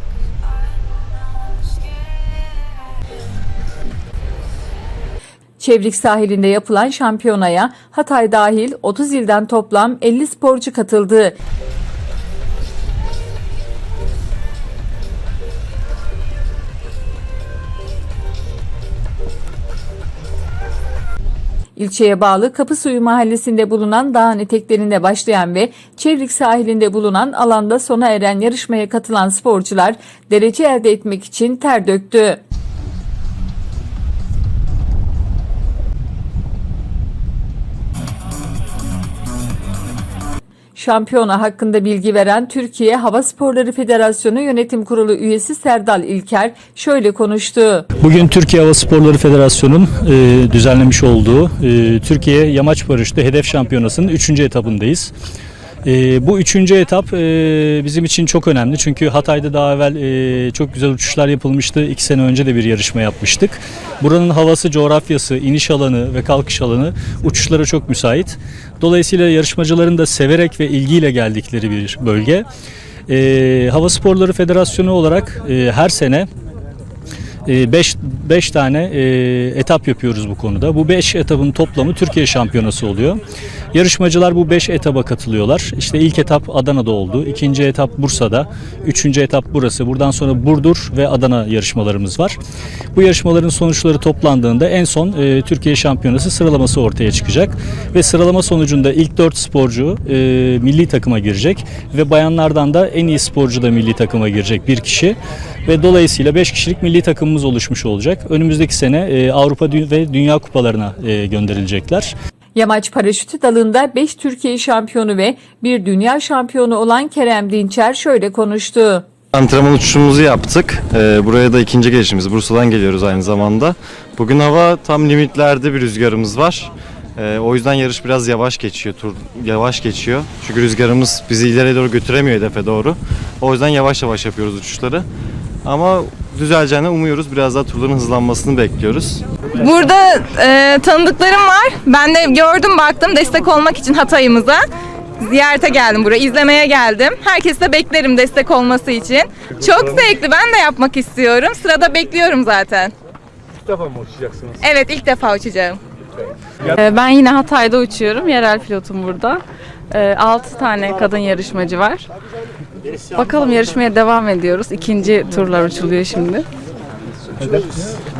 Çevrik sahilinde yapılan şampiyonaya Hatay dahil 30 ilden toplam 50 sporcu katıldı. İlçeye bağlı Kapısuyu mahallesinde bulunan dağın eteklerinde başlayan ve Çevrik sahilinde bulunan alanda sona eren yarışmaya katılan sporcular derece elde etmek için ter döktü. Şampiyona hakkında bilgi veren Türkiye Hava Sporları Federasyonu Yönetim Kurulu üyesi Serdal İlker şöyle konuştu. Bugün Türkiye Hava Sporları Federasyonu'nun e, düzenlemiş olduğu e, Türkiye Yamaç Paraşütü Hedef Şampiyonası'nın 3. etapındayız. E, bu üçüncü etap e, bizim için çok önemli çünkü Hatay'da daha evvel e, çok güzel uçuşlar yapılmıştı. İki sene önce de bir yarışma yapmıştık. Buranın havası, coğrafyası, iniş alanı ve kalkış alanı uçuşlara çok müsait. Dolayısıyla yarışmacıların da severek ve ilgiyle geldikleri bir bölge. E, Hava Sporları Federasyonu olarak e, her sene 5 5 tane e, etap yapıyoruz bu konuda. Bu 5 etapın toplamı Türkiye Şampiyonası oluyor. Yarışmacılar bu 5 etaba katılıyorlar. İşte ilk etap Adana'da oldu. ikinci etap Bursa'da. Üçüncü etap burası. Buradan sonra Burdur ve Adana yarışmalarımız var. Bu yarışmaların sonuçları toplandığında en son e, Türkiye Şampiyonası sıralaması ortaya çıkacak. Ve sıralama sonucunda ilk 4 sporcu e, milli takıma girecek. Ve bayanlardan da en iyi sporcu da milli takıma girecek bir kişi. Ve dolayısıyla 5 kişilik milli takımımız oluşmuş olacak. Önümüzdeki sene e, Avrupa ve Dünya Kupalarına e, gönderilecekler. Yamaç paraşütü dalında 5 Türkiye şampiyonu ve bir dünya şampiyonu olan Kerem Dinçer şöyle konuştu. Antrenman uçuşumuzu yaptık. Ee, buraya da ikinci gelişimiz. Bursa'dan geliyoruz aynı zamanda. Bugün hava tam limitlerde bir rüzgarımız var. Ee, o yüzden yarış biraz yavaş geçiyor. Tur yavaş geçiyor. Çünkü rüzgarımız bizi ileriye doğru götüremiyor hedefe doğru. O yüzden yavaş yavaş yapıyoruz uçuşları. Ama düzeleceğini umuyoruz. Biraz daha turların hızlanmasını bekliyoruz. Burada e, tanıdıklarım var. Ben de gördüm baktım destek olmak için Hatay'ımıza. Ziyarete geldim buraya, izlemeye geldim. Herkesi de beklerim destek olması için. Çok zevkli, ben de yapmak istiyorum. Sırada bekliyorum zaten. İlk defa mı uçacaksınız? Evet, ilk defa uçacağım. Ee, Ben yine Hatay'da uçuyorum. Yerel pilotum burada. 6 tane kadın yarışmacı var. Bakalım yarışmaya devam ediyoruz. İkinci turlar uçuluyor şimdi.